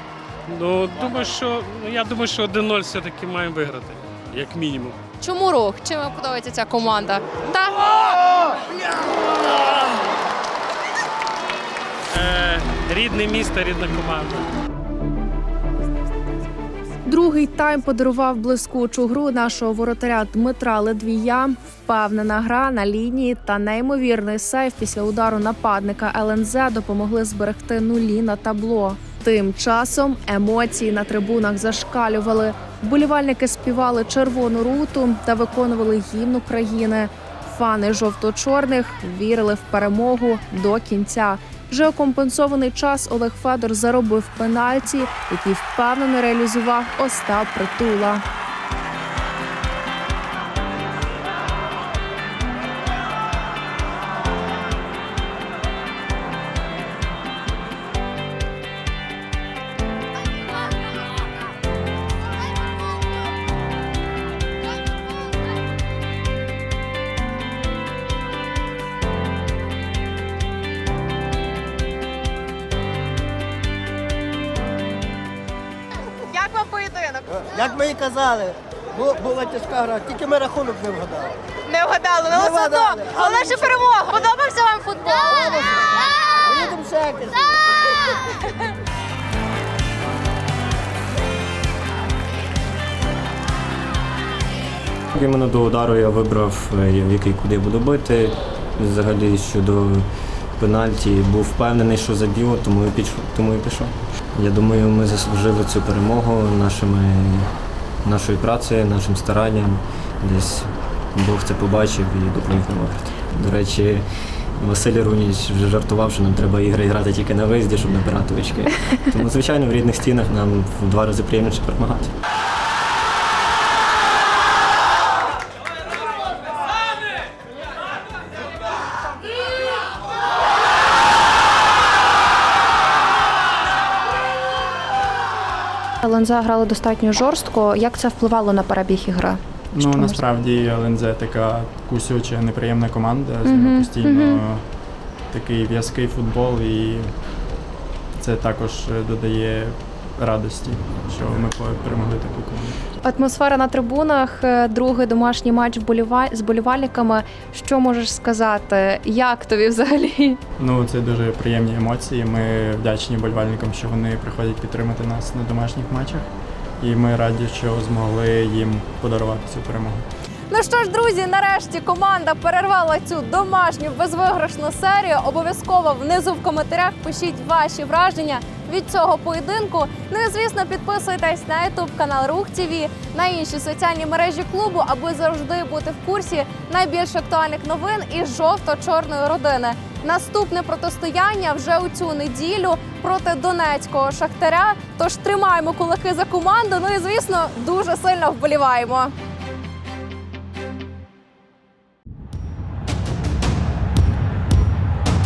Ну, думаю, що, ну, я думаю, що 1-0 все-таки маємо виграти, як мінімум. Чому рух? Чим вам подобається ця команда? Та Е, рідне місто, рідна команда. Другий тайм подарував блискучу гру нашого воротаря Дмитра Ледвія. Впевнена гра на лінії та неймовірний сейф після удару нападника ЛНЗ допомогли зберегти нулі на табло. Тим часом емоції на трибунах зашкалювали. Вболівальники співали червону руту та виконували гімн України. Фани жовто-чорних вірили в перемогу до кінця. Вже у компенсований час Олег Федор заробив пенальті, який впевнено реалізував Остап Притула. Як ми і казали, бу- була тяжка гра, тільки ми рахунок не вгадали. Не вгадали, Не але все одно. вгадали. Головне, що перемога. Подобався вам футбол? Ще якось. Іменно до удару я вибрав, е, який куди буду бити. Взагалі щодо пенальті був впевнений, що заб'ю, тому і пішов. Тому і пішов. Я думаю, ми заслужили цю перемогу нашими, нашою працею, нашим старанням. Десь Бог це побачив і допоміг нам виграти. До речі, Василь Руніч вже жартував, що нам треба ігри грати тільки на виїзді, щоб набирати очки. Тому, звичайно, в рідних стінах нам в два рази приємніше перемагати. ЛНЗ грали достатньо жорстко. Як це впливало на перебіг ігри? Ну насправді Лензе така кусюча, неприємна команда. З ними Мгм, постійно мгм. такий в'язкий футбол, і це також е, додає радості, що ми перемогли таку команду. Атмосфера на трибунах, е, другий домашній матч з болівальниками. Що можеш сказати? Як тобі взагалі? Ну, це дуже приємні емоції. Ми вдячні болівальникам, що вони приходять підтримати нас на домашніх матчах. І ми раді, що змогли їм подарувати цю перемогу. Ну що ж, друзі, нарешті команда перервала цю домашню безвиграшну серію. Обов'язково внизу в коментарях пишіть ваші враження від цього поєдинку. Ну звісно, підписуйтесь на YouTube канал Рух ТВ, на інші соціальні мережі клубу, аби завжди бути в курсі найбільш актуальних новин із жовто-чорної родини. Наступне протистояння вже у цю неділю проти донецького шахтаря. Тож тримаємо кулаки за команду. Ну і звісно, дуже сильно вболіваємо.